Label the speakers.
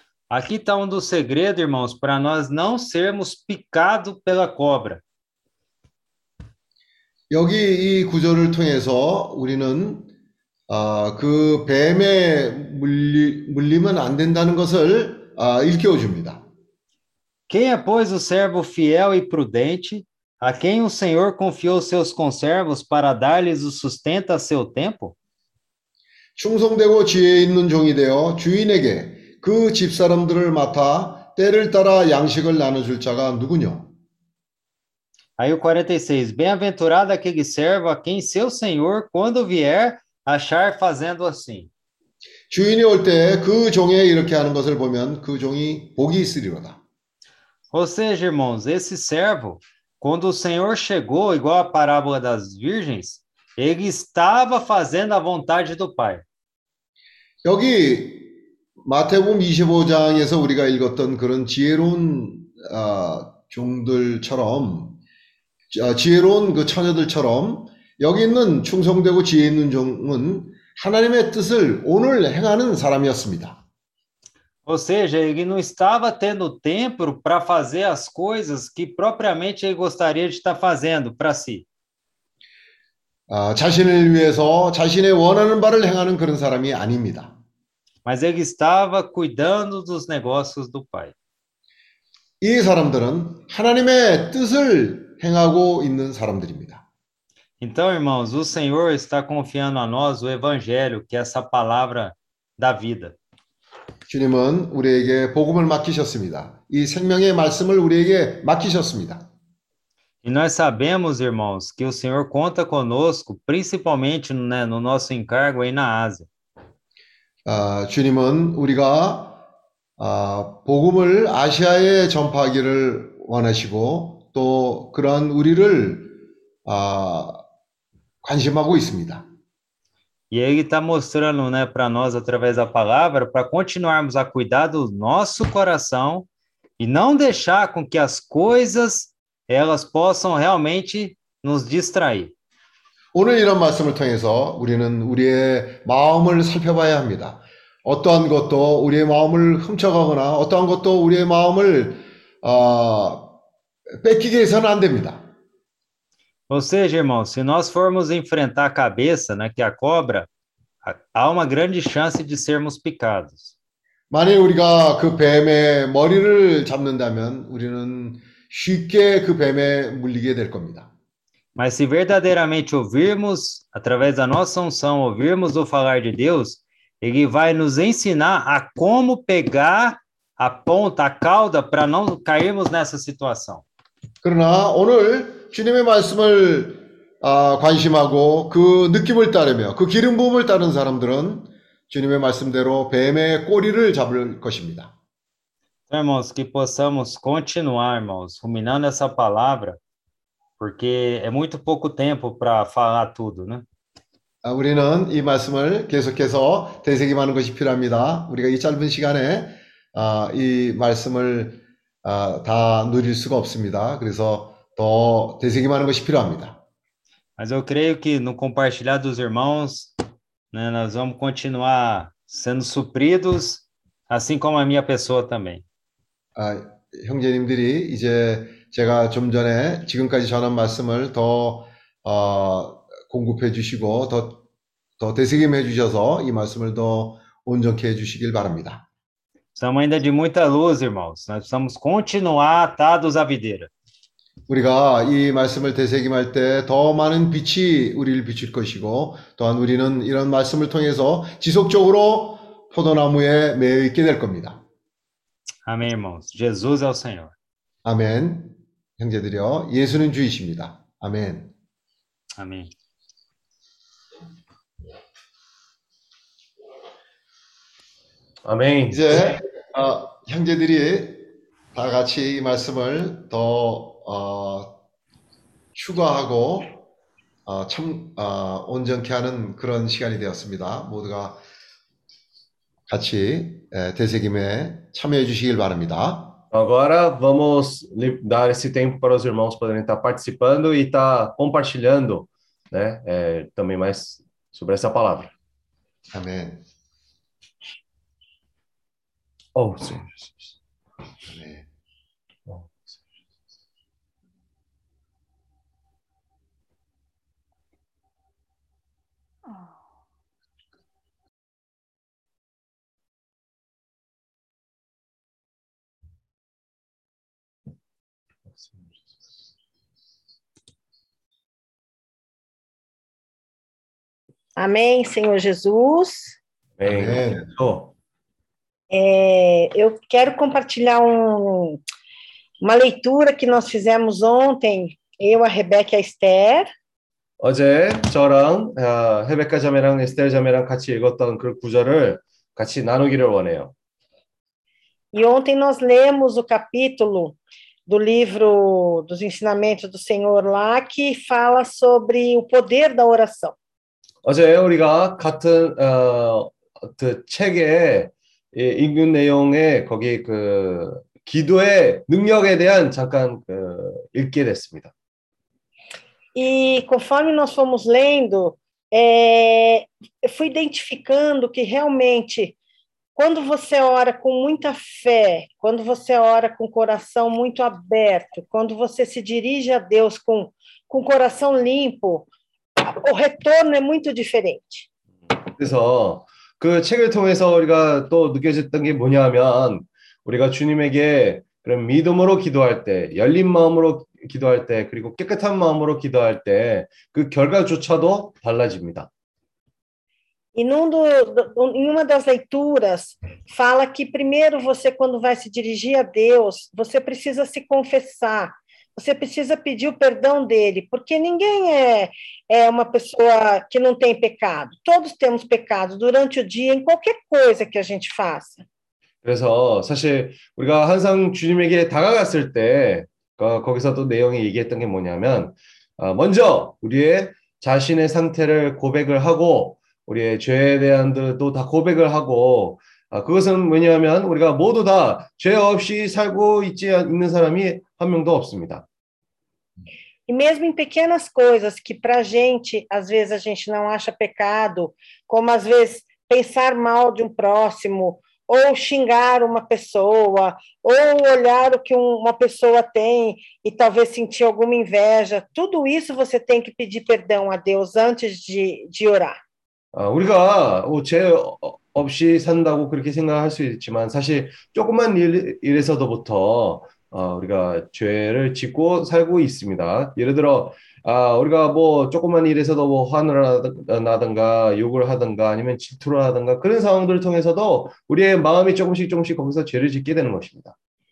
Speaker 1: Aqui está um dos segredos, irmãos, para nós não sermos picados pela cobra.
Speaker 2: 여기 이 구절을 통해서 우리는 아, 그 뱀에 물리, 물리면 안 된다는 것을 아, 일깨워 줍니다.
Speaker 1: Quem é, pois, o servo fiel e prudente, a quem o Senhor confiou seus conservos para dar-lhes o sustento a seu tempo?
Speaker 2: 충성되고 지혜 있는 종이 되어 주인에게 그 집사람들을 맡아 때를 따라 양식을 나눠줄 자가 누구뇨?
Speaker 1: Aí o 46, bem-aventurado aquele servo a quem seu senhor, quando vier, achar fazendo assim.
Speaker 2: 주인이 올 종에 이렇게 하는 것을 보면 그 종이 복이 있으리로다.
Speaker 1: Ou seja, irmãos, esse servo, quando o Senhor chegou, igual a parábola das virgens, ele estava fazendo a vontade do Pai.
Speaker 2: 여기 마태복음 25장에서 우리가 읽었던 그런 지혜로운 아, 종들처럼 지혜로운 그 처녀들처럼 여기 있는 충성되고 지혜 있는 종은 하나님의 뜻을 오늘 행하는 사람이었습니다.
Speaker 1: Ou seja, ele não estava tendo tempo para fazer as coisas que propriamente ele gostaria de estar fazendo para si.
Speaker 2: 아, 자신을 위해서 자신의 원하는 바를 행하는 그런 사람이 아닙니다.
Speaker 1: Mas ele estava cuidando dos negócios do Pai.
Speaker 2: 이 사람들은 하나님의 뜻을 행하고 있는 사람들입니다.
Speaker 1: Então, irmãos, o Senhor está confiando a nós o evangelho, que é essa palavra da vida.
Speaker 2: 주님은 우리에게 복음을 맡기셨습니다. 이 생명의 말씀을 우리에게 맡기셨습니다.
Speaker 1: E nós sabemos, irmãos, que o Senhor conta conosco, principalmente né, no nosso encargo aí na Ásia.
Speaker 2: 아, 주님은 우리가 아, 복음을 아시아에 전파하기를 원하시고 또 그러한 우리를 아, 관심하고 있습니다.
Speaker 1: E ele está mostrando né, para nós, através da palavra, para continuarmos a cuidar do nosso coração e não deixar com que as coisas elas possam realmente nos distrair.
Speaker 2: 오늘 이런 말씀을 통해서 우리는 우리의 마음을 살펴봐야 합니다. 어떠한 것도 우리의 마음을 훔쳐가거나 어떠한 것도 우리의 마음을 아, 안 됩니다.
Speaker 1: Ou seja, irmão, se nós formos enfrentar a cabeça, né, que é a cobra, há uma grande chance de sermos picados.
Speaker 2: 만일 우리가 그 뱀의 머리를 잡는다면 우리는 쉽게 그 뱀에 물리게 될 겁니다.
Speaker 1: Mas se verdadeiramente ouvirmos, através da nossa unção, ouvirmos o falar de Deus, ele vai nos ensinar a como pegar a ponta, a cauda, para não cairmos nessa situação.
Speaker 2: 그러나 오늘 주님의 말씀을 아, 관심하고 그 느낌을 따르며 그 기름 부음을 따른 사람들은 주님의 말씀대로 뱀의 꼬리를 잡을 것입니다.
Speaker 1: Irmãos, que possamos continuar, irmãos, ruminando essa palavra, porque é muito pouco tempo para falar tudo, né?
Speaker 2: 아, 우리는 이 말씀을 계속해서 되새김하는 것이 필요합니다. 우리가 이 짧은 시간에 아, 이 말씀을 아, 다 누릴 수가 없습니다. 그래서 더 되새김하는 것이 필요합니다.
Speaker 1: Mas eu creio que no compartilhar dos irmãos, né, nós vamos continuar sendo supridos, assim como a minha pessoa também.
Speaker 2: 아, 형제님들이 이제 제가 좀 전에 지금까지 전한 말씀을 더 어, 공급해 주시고 더, 더 되새김해 주셔서 이 말씀을 더 온전케 해 주시길 바랍니다.
Speaker 1: Estamos ainda de muita luz, irmãos. Nós precisamos continuar atados à videira.
Speaker 2: 우리가 이 말씀을 되새김할 때 더 많은 빛이 우리를 비출 것이고 또한 우리는 이런 말씀을 통해서 지속적으로 포도나무에 매여 있게 될 겁니다.
Speaker 1: Amém, irmãos. Jesus é o Senhor.
Speaker 2: 아멘. 형제들이여, 예수는 주이십니다. 아멘.
Speaker 1: Amém.
Speaker 3: 아멘.
Speaker 2: 이제 어, 형제들이 다 같이 이 말씀을 더 어, 추가하고 어, 참 어, 온전케 하는 그런 시간이 되었습니다. 모두가 같이 에, 되새김에 참여해 주시길 바랍니다.
Speaker 3: Agora vamos dar esse tempo para os irmãos poderem estar participando e estar compartilhando, né, é, também mais sobre essa palavra.
Speaker 2: 아멘.
Speaker 3: Oh, Senhor Jesus.
Speaker 2: Amém.
Speaker 3: Oh, Senhor Jesus.
Speaker 4: Amém, Senhor Jesus.
Speaker 3: Amém. Amém.
Speaker 4: É, eu quero compartilhar um, uma leitura que nós fizemos ontem, eu, a Rebeca e a Esther.
Speaker 3: 어제 저랑 아, 헤베카 자매랑 에스텔 자매랑 같이 읽었던 그 구절을 같이 나누기를 원해요.
Speaker 4: E ontem nós lemos o capítulo do livro dos ensinamentos do Senhor lá que fala sobre o poder da oração.
Speaker 3: 어제 우리가 같은 어, 그 책에 예, 내용에 거기 그 기도의 능력에 대한 잠깐 그 읽게 됐습니다.
Speaker 4: E conforme nós fomos lendo, é, eu fui identificando que realmente quando você ora com muita fé, quando você ora com o coração muito aberto, quando você se dirige a Deus com, com o coração limpo, o retorno é muito diferente.
Speaker 3: 그래서 그 책을 통해서 우리가 또 느껴졌던 게 뭐냐면 우리가 주님에게 그런 믿음으로 기도할 때, 열린 마음으로 기도할 때, 그리고 깨끗한 마음으로 기도할 때 그 결과조차도 달라집니다.
Speaker 4: E num do- em uma das leituras, fala que primeiro você, quando vai se dirigir a Deus, você precisa se confessar, você precisa pedir o perdão dele, porque ninguém é, é uma pessoa que não tem pecado. Todos temos pecado durante o dia, em qualquer coisa que a gente faça.
Speaker 3: 그래서 사실 우리가 항상 주님에게 다가갔을 때 어, 거기서 또 내용이 얘기했던 게 뭐냐면 어, 먼저 우리의 자신의 상태를 고백을 하고 우리의 죄에 대한도 다 고백을 하고 아, 그것은 왜냐하면 우리가 모두 없이 살고 있지 있는 사람이 한 명도 없습니다.
Speaker 4: E mesmo em pequenas coisas que para gente às vezes a gente não acha pecado, como às vezes pensar mal de um próximo, ou xingar uma pessoa, ou olhar o que uma pessoa tem e talvez sentir alguma inveja, tudo isso você tem que pedir perdão a Deus antes de, de orar.
Speaker 3: 우리가 죄 없이 산다고 그렇게 생각할 수 있지만 사실 조그만 일, 일에서도부터 어, 우리가 죄를 짓고 살고 있습니다. 예를 들어 아, 우리가 뭐 조그만 일에서도 뭐 화를 나든가 욕을 하든가 아니면 질투를 하든가 그런 상황들을 통해서도 우리의 마음이 조금씩 조금씩 거기서 죄를 짓게 되는 것입니다.